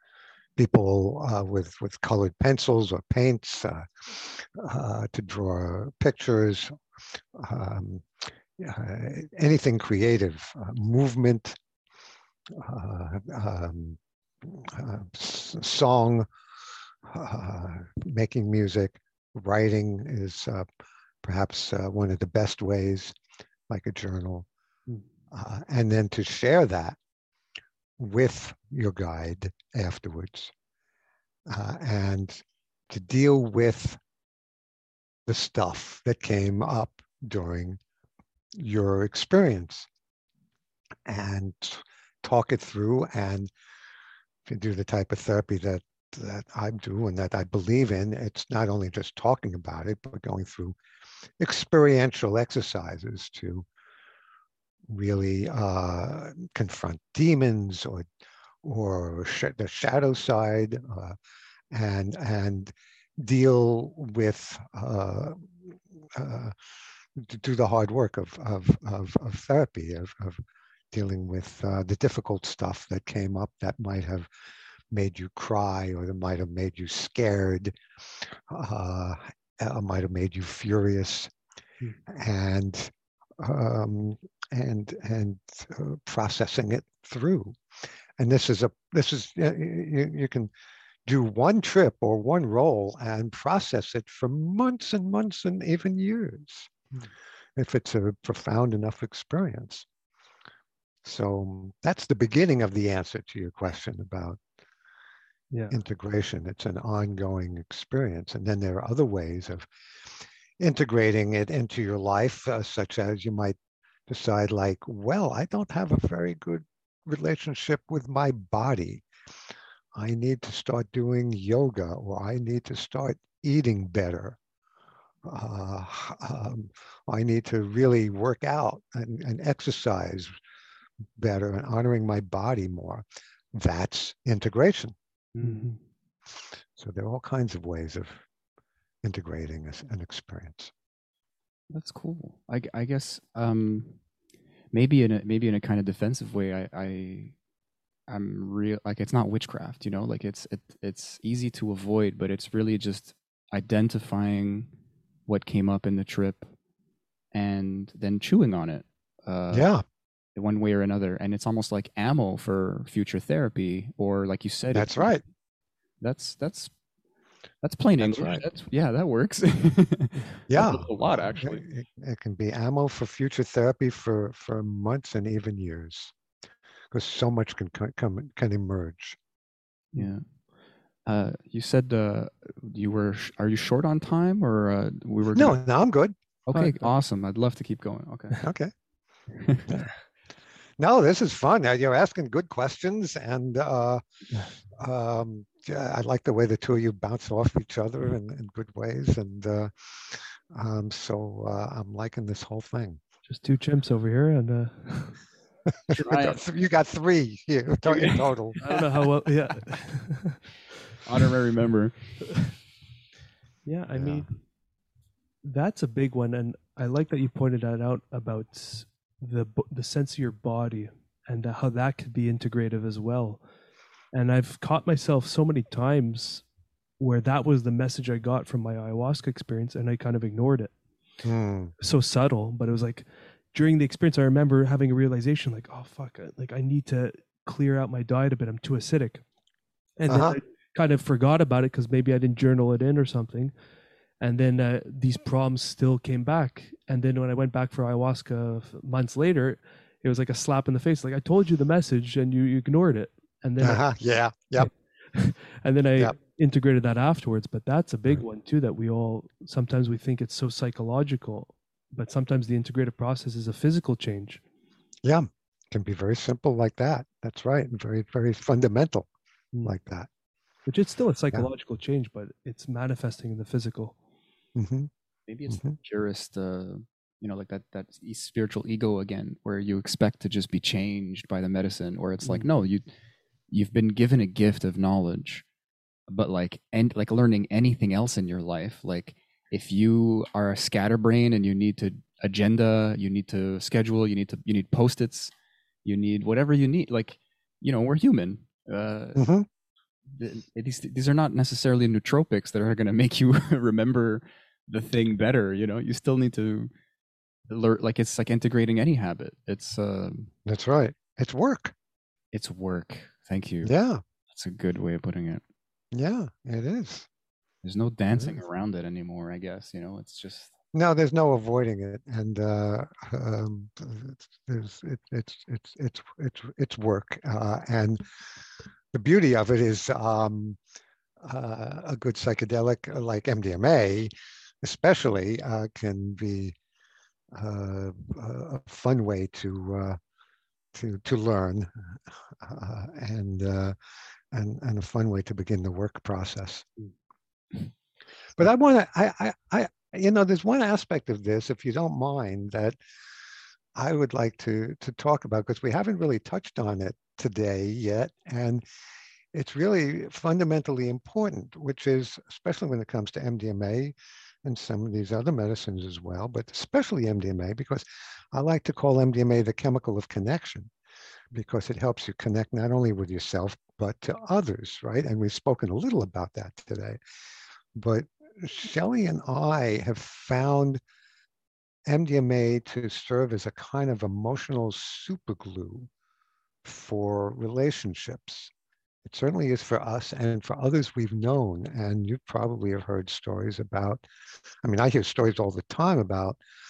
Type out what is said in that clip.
people uh, with with colored pencils or paints uh, uh, to draw pictures. Um, uh, anything creative, uh, movement, uh, um, uh, song, uh, making music, writing is uh, perhaps uh, one of the best ways, like a journal. Mm. Uh, and then to share that with your guide afterwards uh, and to deal with the stuff that came up during your experience and talk it through and you do the type of therapy that that I do and that I believe in, it's not only just talking about it, but going through experiential exercises to really uh, confront demons or or sh- the shadow side uh, and and deal with uh, uh, to do the hard work of of of, of therapy of, of dealing with uh, the difficult stuff that came up that might have made you cry or that might have made you scared uh, might have made you furious Hmm. and um, and and uh, processing it through and this is a this is you, you can do one trip or one roll and process it for months and months and even years Hmm. if it's a profound enough experience so that's the beginning of the answer to your question about Yeah. integration. It's an ongoing experience. And then there are other ways of integrating it into your life, uh, such as you might decide, like, well, I don't have a very good relationship with my body. I need to start doing yoga, or I need to start eating better. Uh, um, I need to really work out and, and exercise better and honoring my body more. That's integration. Mhm. So there are all kinds of ways of integrating an experience. That's cool. I guess um, maybe in a maybe in a kind of defensive way. I, I I'm real like it's not witchcraft, you know. Like it's it, it's easy to avoid, but it's really just identifying what came up in the trip and then chewing on it. Uh, yeah, one way or another, and it's almost like ammo for future therapy, or like you said, that's it's- right. That's that's that's plain That's English. right. That's yeah, that works. Yeah. A lot actually. It, it can be ammo for future therapy for, for months and even years, because so much can come can emerge. Yeah. Uh, you said uh, you were. Sh- are you short on time, or uh, we were? No, gonna- no, I'm good. Okay. Uh, Awesome. I'd love to keep going. Okay. Okay. No, this is fun. You're asking good questions, and uh, um, yeah, I like the way the two of you bounce off each other in, in good ways, and uh, um, so uh, I'm liking this whole thing. Just two chimps over here, and uh, Try you got three here in total. I don't know how well. Yeah. Honorary member. Yeah, I Yeah. mean, that's a big one, and I like that you pointed that out about s- the the sense of your body and uh, how that could be integrative as well. And I've caught myself so many times where that was the message I got from my ayahuasca experience, and I kind of ignored it. Hmm. So subtle, but it was like during the experience, I remember having a realization, like, oh fuck, I- like I need to clear out my diet a bit. I'm too acidic, and Uh-huh. then I kind of forgot about it because maybe I didn't journal it in or something. And then uh, these problems still came back. And then when I went back for ayahuasca months later, it was like a slap in the face. Like I told you the message and you, you ignored it. And then, I- Uh-huh. Yeah. Yep. and then I Yep. integrated that afterwards. But that's a big one too. That we all sometimes we think it's so psychological, but sometimes the integrative process is a physical change. Yeah. Can be very simple like that. That's right. And very, very fundamental Mm. like that. Which it's still a psychological change, but it's manifesting in the physical. Hmm Maybe it's Mhm. the purest, uh, you know, like that that spiritual ego again, where you expect to just be changed by the medicine, or it's like Mhm. no, you you've been given a gift of knowledge, but like and like learning anything else in your life, like if you are a scatterbrain and you need to agenda, you need to schedule, you need to you need post its, you need whatever you need. Like you know, we're human. Uh, hmm th- these these are not necessarily nootropics that are going to make you remember the thing better you know you still need to learn like it's like integrating any habit it's uh That's right. It's work. it's work thank you Yeah. that's a good way of putting it Yeah. It is. there's no dancing is. around it anymore i guess you know it's just No, there's no avoiding it, and uh, um, it's, there's it, it's it's it's it's it's work, uh, and the beauty of it is um, uh, a good psychedelic uh, like MDMA, especially, uh, can be uh, a fun way to uh, to to learn, uh, and and and a fun way to begin the work process. But I want to I, I I you know, there's one aspect of this, if you don't mind, that I would like to to talk about because we haven't really touched on it today yet, and it's really fundamentally important, which is especially when it comes to MDMA and some of these other medicines as well, but especially MDMA, because I like to call MDMA the chemical of connection because it helps you connect not only with yourself, but to others, right? And we've spoken a little about that today. But Shelley and I have found MDMA to serve as a kind of emotional superglue for relationships. It certainly is for us and for others we've known. And you probably have heard stories about, I mean, I hear stories all the time about